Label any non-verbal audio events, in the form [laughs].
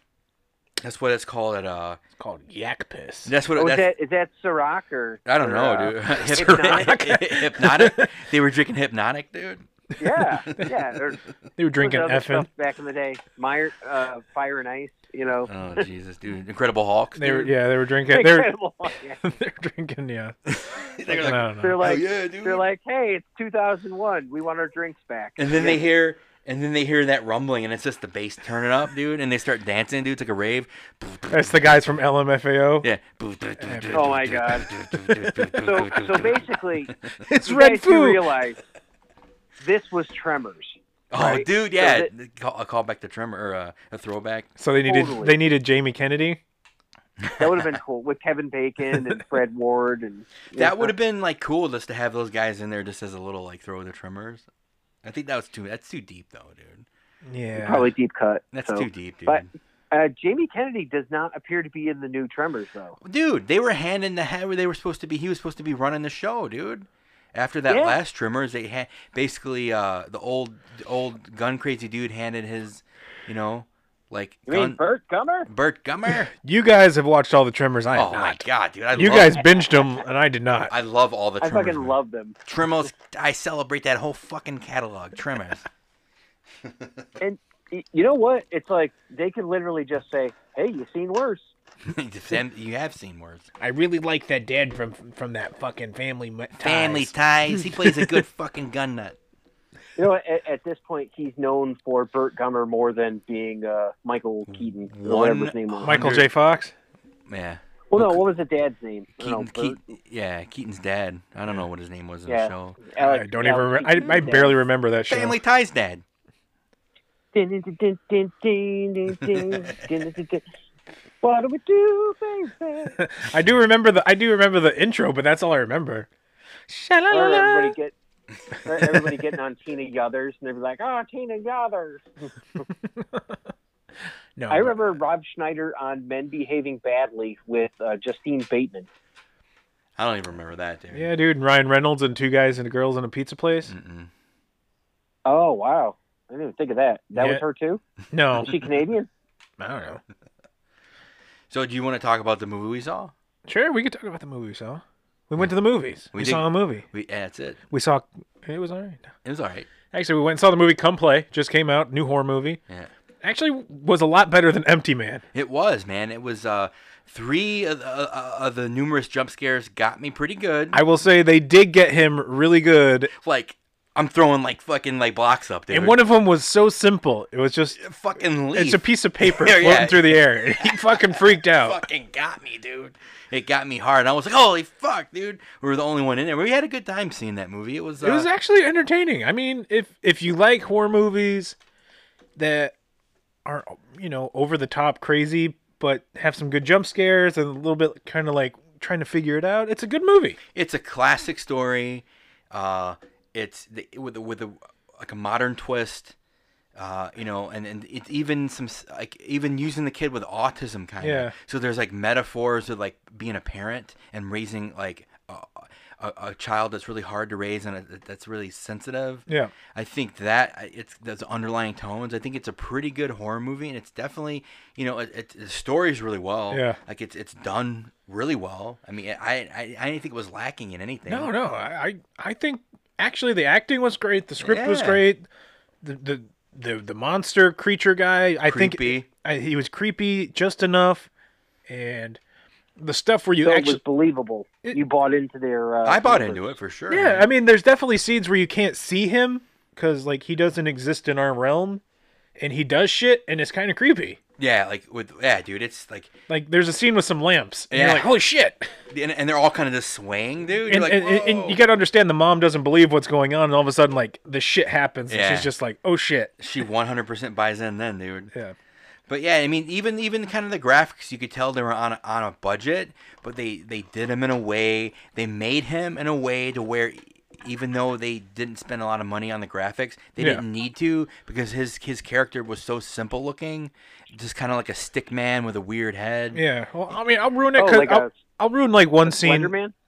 that's what it's called at. Uh, it's called yak piss. that's what. Oh, is that's, that is that Ciroc or? I don't or, know, uh, dude. [laughs] Hypnotic? [laughs] Hypnotic. hypnotic. They were drinking hypnotic, dude. Yeah, yeah. Or They were drinking was other effing. stuff back in the day. Meyer, uh, fire and ice. [laughs] You know. Oh Jesus, dude! Incredible Hulk. They were dude. yeah, they were drinking. They're Incredible. Yeah. [laughs] they're drinking yeah. They were I like, don't know. They're like, Hell yeah, dude. they're like, hey, it's 2001. We want our drinks back. and then they hear, and then they hear that rumbling, and it's just the bass turning up, dude. And they start dancing, dude. It's like a rave. That's the guys from LMFAO. [laughs] Yeah. Oh my God. So, so basically, [laughs] It's you red guys do food. realize this was Tremors. Oh, right? dude, yeah. So Call- a callback to Tremor or uh, a throwback. So they needed Totally. they needed Jamie Kennedy. That would have been cool with Kevin Bacon and Fred Ward and That would have been like cool just to have those guys in there just as a little like throw the Tremors. I think that was too. That's too deep though, dude. Yeah. probably deep cut. That's so. too deep, dude. But uh, Jamie Kennedy does not appear to be in the new Tremors though. Dude, they were hand in the head where they were supposed to be. He was supposed to be running the show, dude. After that Yeah. last Tremors, they had basically uh, the old the old gun crazy dude handed his, you know, like You mean gun, Bert Gummer? Bert Gummer. You guys have watched all the Tremors. [laughs] I oh have my not. god, dude! I You love, guys binged them, and I did not. I love all the I Tremors. fucking man. love them. Tremors. I celebrate that whole fucking catalog. Tremors. And y- you know what? It's like they could literally just say, "Hey, you've seen worse." [laughs] Sam, you have seen words. I really like that dad from from that fucking family. Ties. Family ties. He plays a [laughs] good fucking gun nut. You know, what? at, at this point, he's known for Bert Gummer more than being uh, Michael Keaton or whatever his name was. Mm, Michael J. Fox. Yeah. Well, no, what was the dad's name? I Keaton, don't know, Bert- Keaton, yeah, Keaton's dad. I don't know what his name was in the Yeah. show. Alec- I don't Alec even. Remember. Keaton's I I dad. barely remember that show. Family Ties dad. Dun, dun, dun, dun, dun, dun, dun, dun, dun, dun, dun. What do we do, baby? [laughs] I do remember the I do remember the intro, but that's all I remember. [laughs] Or Sha-la-la-la. [laughs] everybody get. or Everybody getting on Tina Yothers, and they're like, "Oh, Tina Yothers." No, I but- remember Rob Schneider on Men Behaving Badly with uh, Justine Bateman. I don't even remember that, dude. Yeah, dude, and Ryan Reynolds and two guys and girls in a pizza place. Mm-mm. Oh wow, I didn't even think of that. That Yeah. was her too. No, Is she Canadian? I don't know. [laughs] So, do you want to talk about the movie we saw? Sure, we could talk about the movie. So we went to the movies. We, We saw did. a movie. We yeah, that's it. We saw it was alright. It was all right. Actually, we went and saw the movie Come Play. Just came out, new horror movie. Yeah. Actually, was a lot better than Empty Man. It was, man. It was uh, three of the, uh, uh, of the numerous jump scares got me pretty good. I will say they did get him really good, like I'm throwing like fucking like blocks up there. and one of them was so simple. It was just fucking leaf. it's a piece of paper [laughs] Yeah, floating yeah. through the air. [laughs] He fucking freaked out. fucking got me, dude. It got me hard. I was like, holy fuck, dude. We were the only one in there. We had a good time seeing that movie. It was. Uh, It was actually entertaining. I mean, if if you like horror movies that are you know over the top crazy, but have some good jump scares and a little bit kind of like trying to figure it out, it's a good movie. it's a classic story. Uh, it's the, with a, with a like a modern twist. Uh, you know, and, and it's even some s- like even using the kid with autism kind of. Yeah. So there's like metaphors of like being a parent and raising like a, a, a child that's really hard to raise and a, that's really sensitive. Yeah. I think that I- it's those underlying tones. I think it's a pretty good horror movie, and it's definitely you know it, it, the story's really well. Yeah. like it's it's done really well. I mean, I I, I didn't think it was lacking in anything. No, no, I I I think actually the acting was great. The script was Yeah. great. The the the, the monster creature guy, I think Creepy. I, he was creepy just enough, and the stuff where you So it actually was believable. It- you bought into their. Uh, I bought universe. into it for sure. Yeah, I mean, there's definitely scenes where you can't see him because like he doesn't exist in our realm, and he does shit, and it's kind of creepy. yeah, like with yeah, dude, it's like Like there's a scene with some lamps, and Yeah. you're like, holy shit! and, and they're all kind of just swaying, dude. You're And, like, and, and- and "Whoa." you gotta understand the mom doesn't believe what's going on, and all of a sudden like the shit happens, and Yeah. she's just like, oh shit. she 100% buys in then, dude. Yeah. But yeah, I mean, even even kind of the graphics, you could tell they were on a, on a budget, but they they did him in a way, they made him in a way to where, e, even though they didn't spend a lot of money on the graphics, they Yeah. didn't need to because his his character was so simple looking, just kind of like a stick man with a weird head. Yeah, well, I mean, I'll ruin it. Oh, 'cause like I'll, a I'll ruin like one scene. Slenderman.